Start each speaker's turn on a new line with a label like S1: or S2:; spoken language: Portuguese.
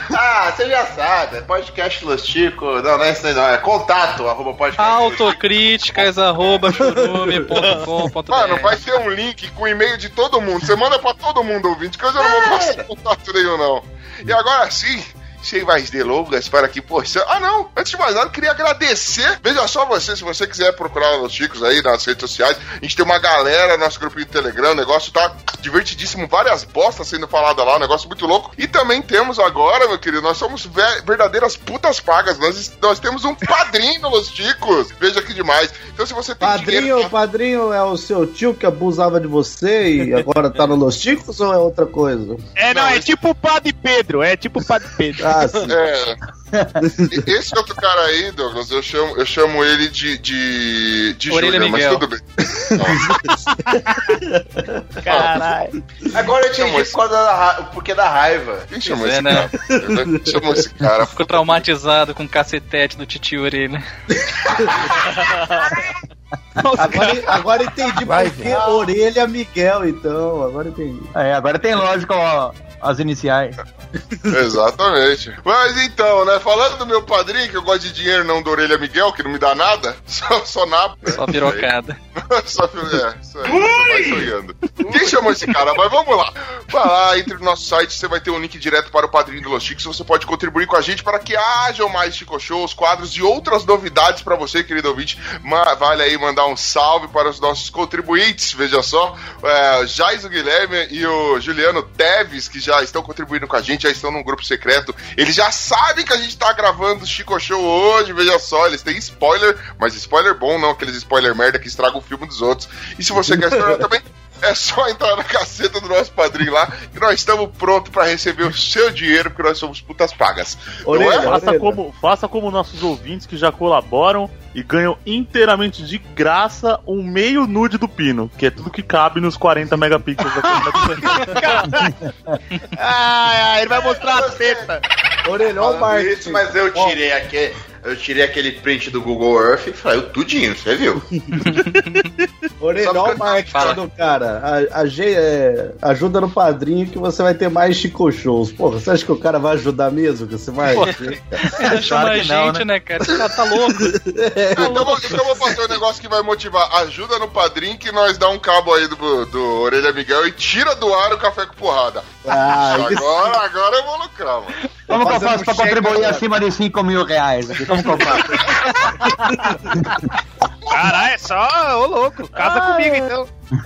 S1: Ah, você já sabe, é podcast Lostico. Não, não é isso aí não, é contato, arroba podcast.
S2: Autocríticas, arroba churume.com.br.
S3: Mano, vai ter um link com o e-mail de todo mundo. Você manda pra todo mundo, ouvinte, que eu já não vou passar contato nenhum, não. E agora sim, sem mais delongas, para que possa. Ah, não! Antes de mais nada, eu queria agradecer. Veja só você, se você quiser procurar os Chicos aí nas redes sociais, a gente tem uma galera, nosso grupinho do Telegram, o negócio tá divertidíssimo, várias bostas sendo faladas lá, um negócio muito louco. E também temos agora, meu querido, nós somos ve- verdadeiras putas pagas. Nós, nós temos um padrinho nos Chicos. Veja que demais. Então, se você tem dinheiro-
S4: Padrinho, padrinho é o seu tio que abusava de você e agora tá no Los Chicos ou é outra coisa?
S5: É, não,
S3: Não,
S5: é
S3: esse-
S5: tipo o Padre Pedro. É tipo o Padre Pedro.
S4: Ah, sim.
S3: É. E- É. Esse outro cara aí, Douglas, eu chamo, eu chamo ele de. de, de
S2: Orelha
S3: Júnior, mas
S2: Miguel.
S3: tudo bem. Não,
S5: Caralho.
S1: Agora eu
S3: Chamou
S1: entendi
S3: esse-
S1: por causa da ra... porque da raiva.
S3: quem chamou
S2: Pois é,
S3: esse
S2: né?
S3: cara? Né? Chamou esse cara.
S2: Ficou traumatizado com o cacetete do Titi Orelha.
S4: Agora, agora entendi
S6: Vai,
S4: porque orelha é Miguel, então. Agora entendi.
S7: É, agora tem lógica, ó, as iniciais.
S3: Exatamente. Mas então, né? Falando do meu padrinho, que eu gosto de dinheiro, não do Orelha Miguel, que não me dá nada, só, só nabo.
S2: Só pirocada.
S3: Só que, é, isso aí, você vai sonhando. Quem chamou esse cara? Mas vamos lá. Vai lá, entre no nosso site, você vai ter um link direto para o Padrinho do Los Chicos. Você pode contribuir com a gente para que hajam mais Chico Shows, quadros e outras novidades para você, querido ouvinte. Ma- vale aí mandar um salve para os nossos contribuintes, veja só. É, Jais, o Guilherme e o Juliano Teves, que já estão contribuindo com a gente, já estão num grupo secreto. Eles já sabem que a gente tá gravando o Chico Show hoje, veja só, eles têm spoiler, mas spoiler bom, não aqueles spoiler merda que estragam o filme dos outros. E se você quer spoiler também, é só entrar na caceta do nosso padrinho lá, que nós estamos prontos para receber o seu dinheiro, porque nós somos putas pagas.
S5: é?
S4: Orelha,
S8: Faça
S4: orelha.
S8: como, faça como nossos ouvintes que já colaboram e ganham inteiramente de graça um meio nude do Pino, que é tudo que cabe nos 40 megapixels da câmera do Pino.
S5: Ah, ele vai mostrar a teta.
S4: Orelha, olha É
S1: Falando
S4: o marketing.
S1: isso, mas eu tirei aquele. Eu tirei aquele print do Google Earth e saiu tudinho, você viu?
S4: Orelha,
S3: Só
S4: olha o marketing
S2: Fala.
S4: do cara. A, a G- é, ajuda no padrinho que você vai ter mais Chico Shows. Porra, você acha que o cara vai ajudar mesmo com esse marketing?
S5: É,
S2: Chama a
S7: que não,
S2: gente, né, cara? Esse cara tá louco.
S3: Então, eu vou- então eu vou fazer um negócio que vai motivar. Ajuda no padrinho que nós dá um cabo aí do, do Orelha Miguel e tira do ar o café com porrada.
S4: Ah, isso
S3: Agora, agora eu vou lucrar, mano.
S7: Como que eu
S4: Fazendo
S7: faço pra
S4: cheque,
S7: contribuir
S4: cara.
S7: acima de 5 mil reais? aqui? Como que eu faço?
S5: Caralho, é só. Ô, louco. Casa comigo, então.